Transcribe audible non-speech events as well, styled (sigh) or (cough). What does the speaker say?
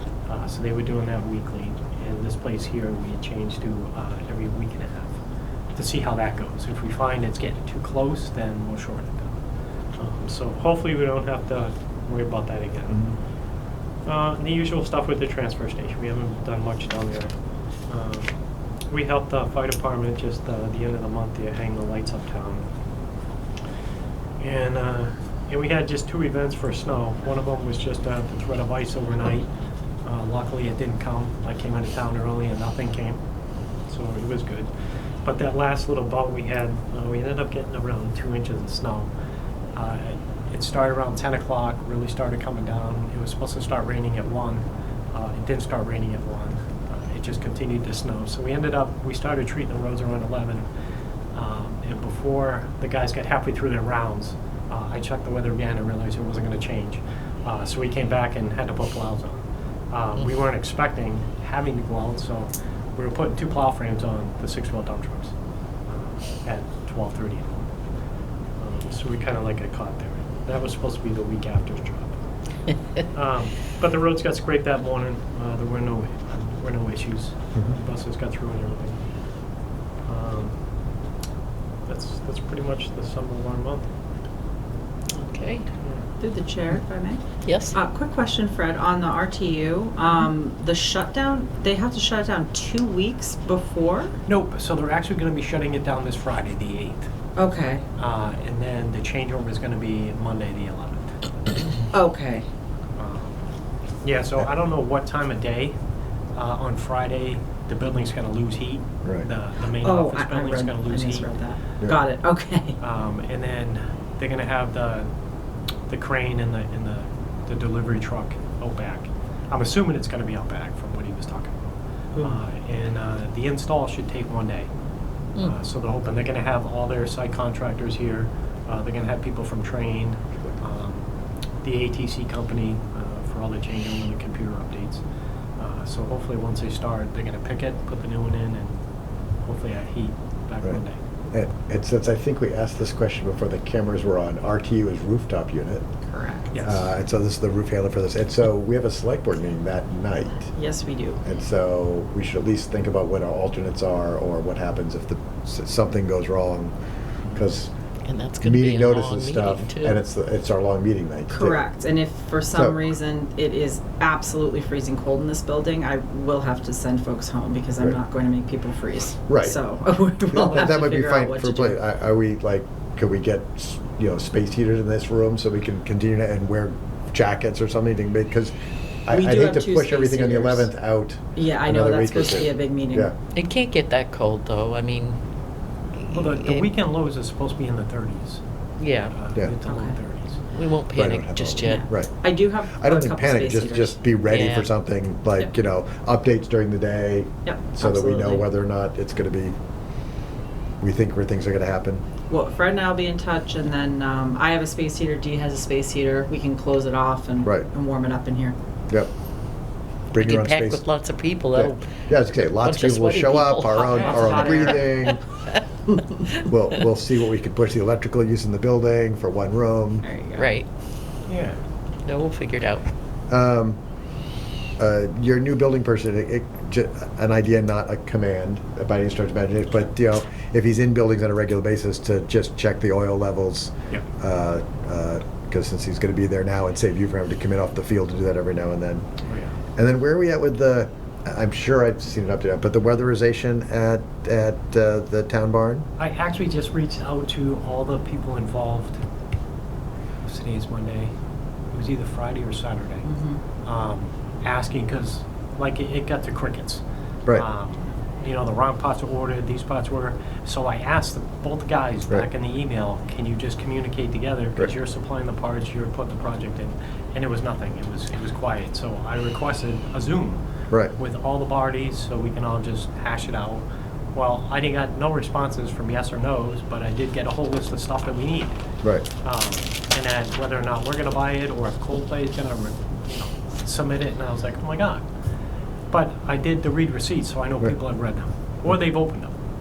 Uh, so they were doing that weekly. And this place here we had changed to uh, every week and a half to see how that goes. If we find it's getting too close, then we'll shorten it down. Um, so hopefully we don't have to worry about that again. Mm-hmm. Mm-hmm. Uh, the usual stuff with the transfer station. We haven't done much down there. Um, we helped the fire department just uh, the end of the month to hang the lights uptown. And, uh, and we had just two events for snow. One of them was just uh, the threat of ice overnight. Uh, luckily, it didn't come. I came out of town early and nothing came, so it was good. But that last little bout we had, uh, we ended up getting around two inches of snow. Uh, It started around 10 o'clock, really started coming down. It was supposed to start raining at 1. Uh, It didn't start raining at 1. Uh, It just continued to snow. So we ended up, we started treating the roads around 11. Um, And before the guys got halfway through their rounds, uh, I checked the weather again and realized it wasn't going to change. Uh, So we came back and had to put plows on. Uh, We weren't expecting having to go out, so we were putting two plow frames on the six-wheel dump trucks uh, at 12:30 in the morning. Um, So we kind of like got caught there. That was supposed to be the week after's job. (laughs) Um, But the roads got scraped that morning. Uh, There were no, were no issues. Mhm. Buses got through and everything. Um, That's, that's pretty much the sum of our month. Okay, Through the chair, if I may. yes? Uh, quick question, Fred, on the RTU. Um, the shutdown, they have to shut it down two weeks before? Nope, so they're actually going to be shutting it down this Friday, the 8th. Okay, Uh, And then the changeover is going to be Monday, the 11th. okay. Um, Yeah, so I don't know what time of day. Uh, On Friday, the building's going to lose heat. Right. The the main Oh, office I, I building's read, going I to lose heat. misread Yeah. that. Got (laughs) it, okay. Um, and then they're gonna have the, the crane and the, and the, the delivery truck out back. I'm assuming it's gonna be out back from what he was talking Hmm. about. Uh, and, uh, the install should take one day. Hmm. Uh, so they're hoping, they're gonna have all their site contractors here, uh, they're gonna have people from Train, um, the ATC company, uh, for all the changeover and the computer updates. Uh, so hopefully, once they start, they're gonna pick it, put the new one in, and hopefully at heat back Right. Monday. And, and since I think we asked this question before the cameras were on, RTU is rooftop unit. Correct. Yes. Uh, and so this is the roof handler for this. And so we have a select board meeting that night. Yes, we do. And so we should at least think about what our alternates are or what happens if the, s- something goes wrong. Because And that's gonna be meeting a notice long and meeting stuff, too. and it's, the- it's our long meeting night. too. Correct, and if for So- some reason it is absolutely freezing cold in this building, I will have to send folks home because I'm Right. not going to make people freeze. Right. So (laughs) we'll have No, but to That might be figure out fine what for, to play. do. are are we, like, could we get, s- you know, space heaters in this room so we can continue to, and wear jackets or something? Because I- I'd We do hate have to two push space everything on the heaters. 11th out. Yeah, I know, another that's week or supposed to be two. a big meeting. Yeah, It can't get that cold though, I mean. Well, the, the it- weekend lows is supposed to be in the thirties, Yeah, uh, Yeah. mid to low Okay. thirties. we won't Right, I don't panic have just all- yet. Yeah. right. I do have I a don't think couple panic, space just, heaters. just be ready Yeah. for something, like, Yep. you know, updates during the day, Yep, so that we know absolutely. whether or not it's gonna be, we think where things are gonna happen. Well, Fred and I'll be in touch, and then um, I have a space heater. Dee has a space heater. We can close it off and Right. and warm it up in here. Yep. We Bring your can own pack space. with lots of people, Yeah, that'll. Yeah, I was gonna say, lots bunch of people will sweaty show up, people. our (laughs) own, Lots our of own hot air. breathing. We'll, we'll see what we can push the electrical use in the building for one room. There you go. Right, Yeah. no, we'll figure it out. Um, uh, Your new building person, it- it ju- an idea, not a command by any stretch of imagination, but, you know, if he's in buildings on a regular basis, to just check the oil levels. Yep. Because since he's gonna be there now, and save you from having to come in off the field to do that every now and then. Oh, yeah. And then where are we at with the, I- I'm sure I've seen an update, but the weatherization at, at uh, the town barn? I actually just reached out to all the people involved. Today's Monday. It was either Friday or Saturday. Mhm. Um, asking, cause like it, it got to crickets. Right. Um, You know, the wrong parts were ordered, these parts were, so I asked the- both guys back Right. in the email, can you just communicate together? Right. Cause you're supplying the parts, you're putting the project in. And it was nothing. It was, it was quiet. So I requested a Zoom. Right. with all the parties so we can all just hash it out. Well, I didn't got no responses from yes or no's, but I did get a whole list of stuff that we need. Right. Um, and then whether or not we're gonna buy it or if Coldplay is gonna, you know, submit it, and I was like, oh my god. But I did the read receipts, so I know Right. people have read them, or they've opened them.